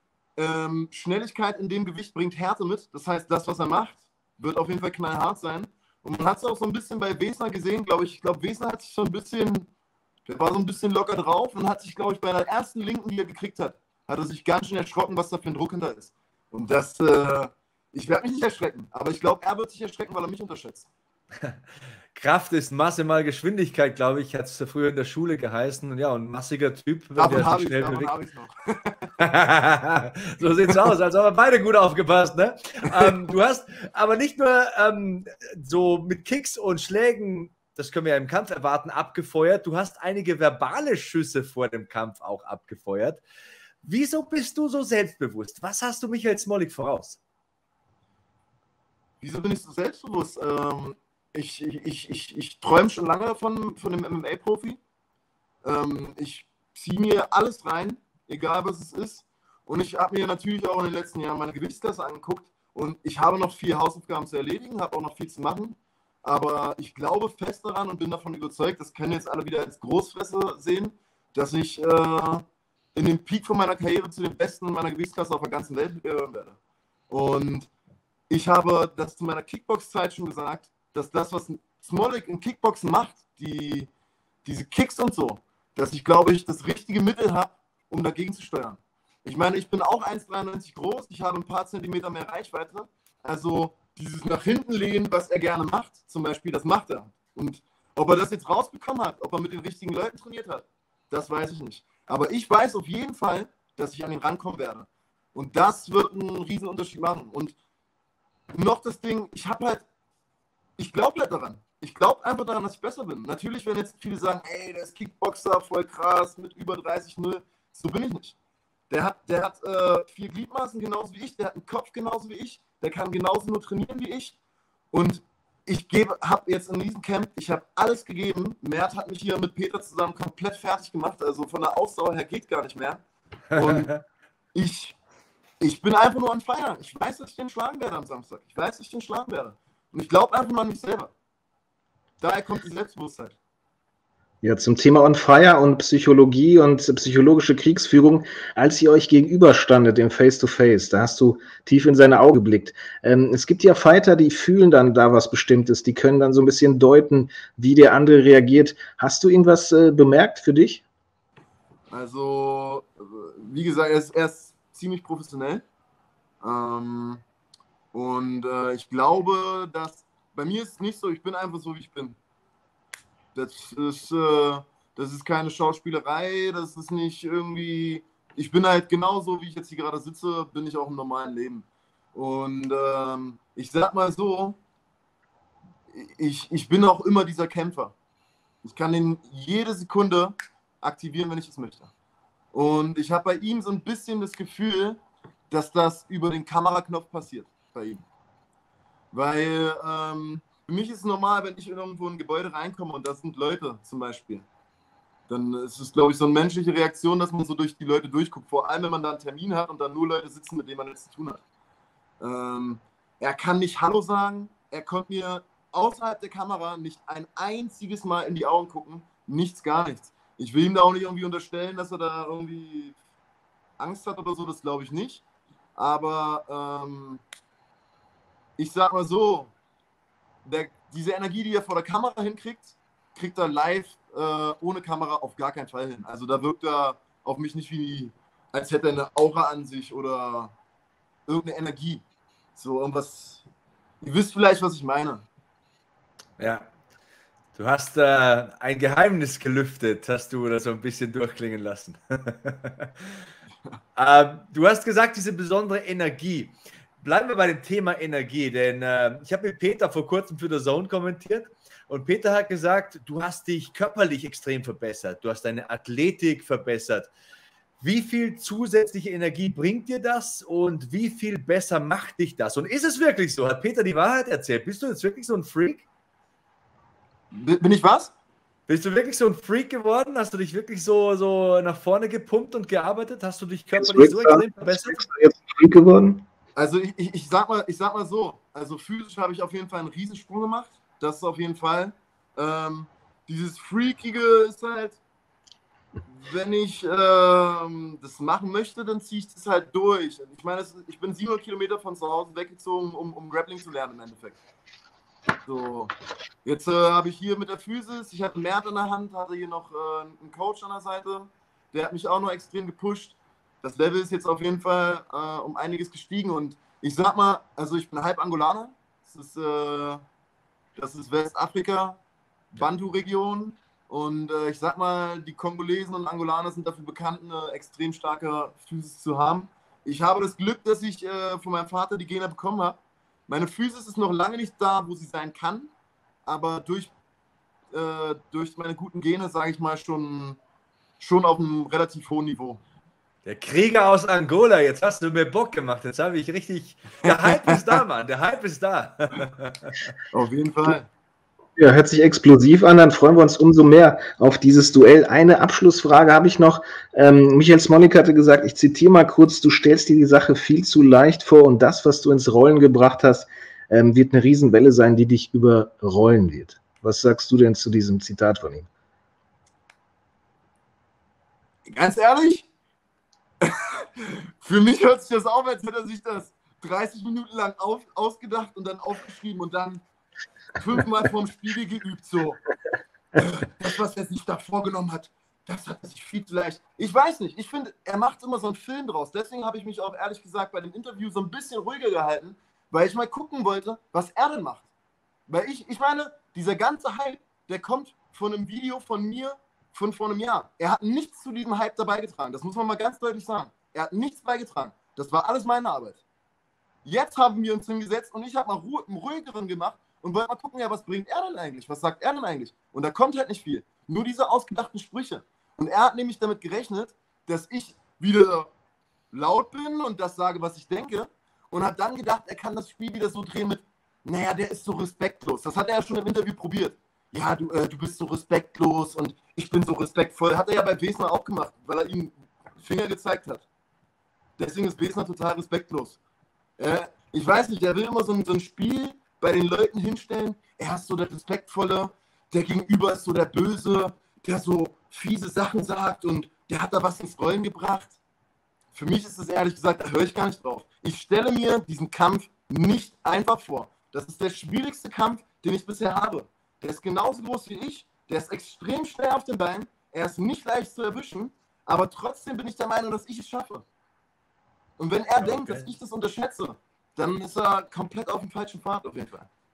Ähm, Schnelligkeit in dem Gewicht bringt Härte mit. Das heißt, das, was er macht, wird auf jeden Fall knallhart sein. Und man hat es auch so ein bisschen bei Wesner gesehen, glaube ich. Ich glaube, Wesner hat sich so ein bisschen, der war so ein bisschen locker drauf und hat sich, glaube ich, bei der ersten Linken, die er gekriegt hat, hat er sich ganz schön erschrocken, was da für ein Druck hinter ist. Und das, äh, ich werde mich nicht erschrecken, aber ich glaube, er wird sich erschrecken, weil er mich unterschätzt. Kraft ist Masse mal Geschwindigkeit, glaube ich, hat es früher in der Schule geheißen. Und ja, und ein massiger Typ, wenn davon der sich schnell bewegt. so sieht es aus, als haben wir beide gut aufgepasst. Ne? ähm, du hast aber nicht nur ähm, so mit Kicks und Schlägen, das können wir ja im Kampf erwarten, abgefeuert. Du hast einige verbale Schüsse vor dem Kampf auch abgefeuert. Wieso bist du so selbstbewusst? Was hast du Michael Smolik voraus? Wieso bin ich so selbstbewusst? Ähm, ich ich, ich, ich träume schon lange von, von einem MMA-Profi. Ähm, ich ziehe mir alles rein, egal was es ist. Und ich habe mir natürlich auch in den letzten Jahren meine Gewichtsklasse angeguckt. Und ich habe noch vier Hausaufgaben zu erledigen, habe auch noch viel zu machen. Aber ich glaube fest daran und bin davon überzeugt, das können jetzt alle wieder als Großfresse sehen, dass ich äh, in den Peak von meiner Karriere zu den Besten meiner Gewichtsklasse auf der ganzen Welt gehören werde. Und ich habe das zu meiner Kickbox-Zeit schon gesagt, dass das, was Smolik in Kickboxen macht, die, diese Kicks und so, dass ich, glaube ich, das richtige Mittel habe, um dagegen zu steuern. Ich meine, ich bin auch 1,93 groß, ich habe ein paar Zentimeter mehr Reichweite. Also dieses nach hinten lehnen, was er gerne macht, zum Beispiel, das macht er. Und ob er das jetzt rausbekommen hat, ob er mit den richtigen Leuten trainiert hat, das weiß ich nicht. Aber ich weiß auf jeden Fall, dass ich an ihn rankommen werde. Und das wird einen riesen Unterschied machen. Und noch das Ding, ich habe halt, ich glaube halt daran. Ich glaube einfach daran, dass ich besser bin. Natürlich werden jetzt viele sagen, ey, der ist Kickboxer, voll krass, mit über 30-0. So bin ich nicht. Der hat, der hat äh, vier Gliedmaßen genauso wie ich, der hat einen Kopf genauso wie ich, der kann genauso nur trainieren wie ich. Und ich habe jetzt in diesem Camp, ich habe alles gegeben. Mert hat mich hier mit Peter zusammen komplett fertig gemacht. Also von der Ausdauer her geht gar nicht mehr. Und ich, ich bin einfach nur ein Feier. Ich weiß, dass ich den schlagen werde am Samstag. Ich weiß, dass ich den schlagen werde. Und ich glaube einfach nur an mich selber. Daher kommt die Selbstbewusstheit. Ja, zum Thema On Fire und Psychologie und psychologische Kriegsführung, als ihr euch gegenüberstandet im Face-to-Face, da hast du tief in seine Augen geblickt. Ähm, es gibt ja Fighter, die fühlen dann da was Bestimmtes, die können dann so ein bisschen deuten, wie der andere reagiert. Hast du irgendwas äh, bemerkt für dich? Also, wie gesagt, er ist, er ist ziemlich professionell. Ähm, und äh, ich glaube, dass bei mir ist es nicht so, ich bin einfach so, wie ich bin. Das ist, äh, das ist keine Schauspielerei, das ist nicht irgendwie. Ich bin halt genauso, wie ich jetzt hier gerade sitze, bin ich auch im normalen Leben. Und ähm, ich sag mal so, ich, ich bin auch immer dieser Kämpfer. Ich kann ihn jede Sekunde aktivieren, wenn ich es möchte. Und ich habe bei ihm so ein bisschen das Gefühl, dass das über den Kameraknopf passiert bei ihm. Weil ähm, für mich ist es normal, wenn ich irgendwo in ein Gebäude reinkomme und da sind Leute zum Beispiel. Dann ist es, glaube ich, so eine menschliche Reaktion, dass man so durch die Leute durchguckt. Vor allem, wenn man da einen Termin hat und dann nur Leute sitzen, mit denen man nichts zu tun hat. Ähm, er kann nicht Hallo sagen. Er konnte mir außerhalb der Kamera nicht ein einziges Mal in die Augen gucken. Nichts, gar nichts. Ich will ihm da auch nicht irgendwie unterstellen, dass er da irgendwie Angst hat oder so. Das glaube ich nicht. Aber ähm, ich sag mal so, der, diese Energie, die er vor der Kamera hinkriegt, kriegt er live äh, ohne Kamera auf gar keinen Fall hin. Also da wirkt er auf mich nicht wie, als hätte er eine Aura an sich oder irgendeine Energie. So irgendwas. Ihr wisst vielleicht, was ich meine. Ja. Du hast äh, ein Geheimnis gelüftet, hast du oder so ein bisschen durchklingen lassen. ähm, du hast gesagt, diese besondere Energie. Bleiben wir bei dem Thema Energie, denn äh, ich habe mit Peter vor kurzem für The Zone kommentiert und Peter hat gesagt, du hast dich körperlich extrem verbessert, du hast deine Athletik verbessert. Wie viel zusätzliche Energie bringt dir das und wie viel besser macht dich das? Und ist es wirklich so? Hat Peter die Wahrheit erzählt? Bist du jetzt wirklich so ein Freak? Bin ich was? Bist du wirklich so ein Freak geworden? Hast du dich wirklich so, so nach vorne gepumpt und gearbeitet? Hast du dich körperlich so extrem verbessert? Bist du jetzt ein Freak geworden? Also ich, ich, ich, sag mal, ich sag mal so, also physisch habe ich auf jeden Fall einen Riesensprung gemacht. Das ist auf jeden Fall. Ähm, dieses Freakige ist halt, wenn ich ähm, das machen möchte, dann ziehe ich das halt durch. Ich meine, ich bin 700 Kilometer von zu Hause weggezogen, um, um Grappling zu lernen im Endeffekt. So, jetzt äh, habe ich hier mit der Physis, ich hatte einen Mert in der Hand, hatte hier noch äh, einen Coach an der Seite, der hat mich auch noch extrem gepusht das Level ist jetzt auf jeden Fall äh, um einiges gestiegen und ich sag mal, also ich bin halb Angolaner. Das ist, äh, Das ist Westafrika, Bantu-Region. Und äh, ich sag mal, die Kongolesen und Angolaner sind dafür bekannt, eine extrem starke Physis zu haben. Ich habe das Glück, dass ich äh, von meinem Vater die Gene bekommen habe. Meine Physis ist noch lange nicht da, wo sie sein kann, aber durch, äh, durch meine guten Gene, sage ich mal, schon, schon auf einem relativ hohen Niveau. Der Krieger aus Angola, jetzt hast du mir Bock gemacht. Jetzt habe ich richtig. Der Hype ist da, Mann. Der Hype ist da. Auf jeden Fall. Ja, hört sich explosiv an, dann freuen wir uns umso mehr auf dieses Duell. Eine Abschlussfrage habe ich noch. Ähm, Michael Smolik hatte gesagt, ich zitiere mal kurz, du stellst dir die Sache viel zu leicht vor und das, was du ins Rollen gebracht hast, ähm, wird eine Riesenwelle sein, die dich überrollen wird. Was sagst du denn zu diesem Zitat von ihm? Ganz ehrlich, für mich hört sich das auf, als hätte er sich das 30 Minuten lang auf, ausgedacht und dann aufgeschrieben und dann fünfmal vorm Spiegel geübt. So, das, was er sich da vorgenommen hat, das hat sich viel zu leicht. Ich weiß nicht, ich finde, er macht immer so einen Film draus. Deswegen habe ich mich auch ehrlich gesagt bei dem Interview so ein bisschen ruhiger gehalten, weil ich mal gucken wollte, was er denn macht. Weil ich, ich meine, dieser ganze Hype, der kommt von einem Video von mir von vor einem Jahr. Er hat nichts zu diesem Hype dabei getragen. Das muss man mal ganz deutlich sagen. Er hat nichts beigetragen. Das war alles meine Arbeit. Jetzt haben wir uns hingesetzt und ich habe mal Ruhe, einen ruhigeren gemacht und wollte mal gucken, ja, was bringt er denn eigentlich? Was sagt er denn eigentlich? Und da kommt halt nicht viel. Nur diese ausgedachten Sprüche. Und er hat nämlich damit gerechnet, dass ich wieder laut bin und das sage, was ich denke. Und hat dann gedacht, er kann das Spiel wieder so drehen mit, naja, der ist so respektlos. Das hat er ja schon im Interview probiert ja, du, äh, du bist so respektlos und ich bin so respektvoll. Hat er ja bei Wesner auch gemacht, weil er ihm Finger gezeigt hat. Deswegen ist Wesner total respektlos. Äh, ich weiß nicht, er will immer so ein, so ein Spiel bei den Leuten hinstellen. Er ist so der Respektvolle, der Gegenüber ist so der Böse, der so fiese Sachen sagt und der hat da was ins Rollen gebracht. Für mich ist es ehrlich gesagt, da höre ich gar nicht drauf. Ich stelle mir diesen Kampf nicht einfach vor. Das ist der schwierigste Kampf, den ich bisher habe. Der ist genauso groß wie ich. Der ist extrem schnell auf den Beinen. Er ist nicht leicht zu erwischen. Aber trotzdem bin ich der Meinung, dass ich es schaffe. Und wenn er ja, denkt, dass ich das unterschätze, dann ist er komplett auf dem falschen Pfad auf jeden Fall.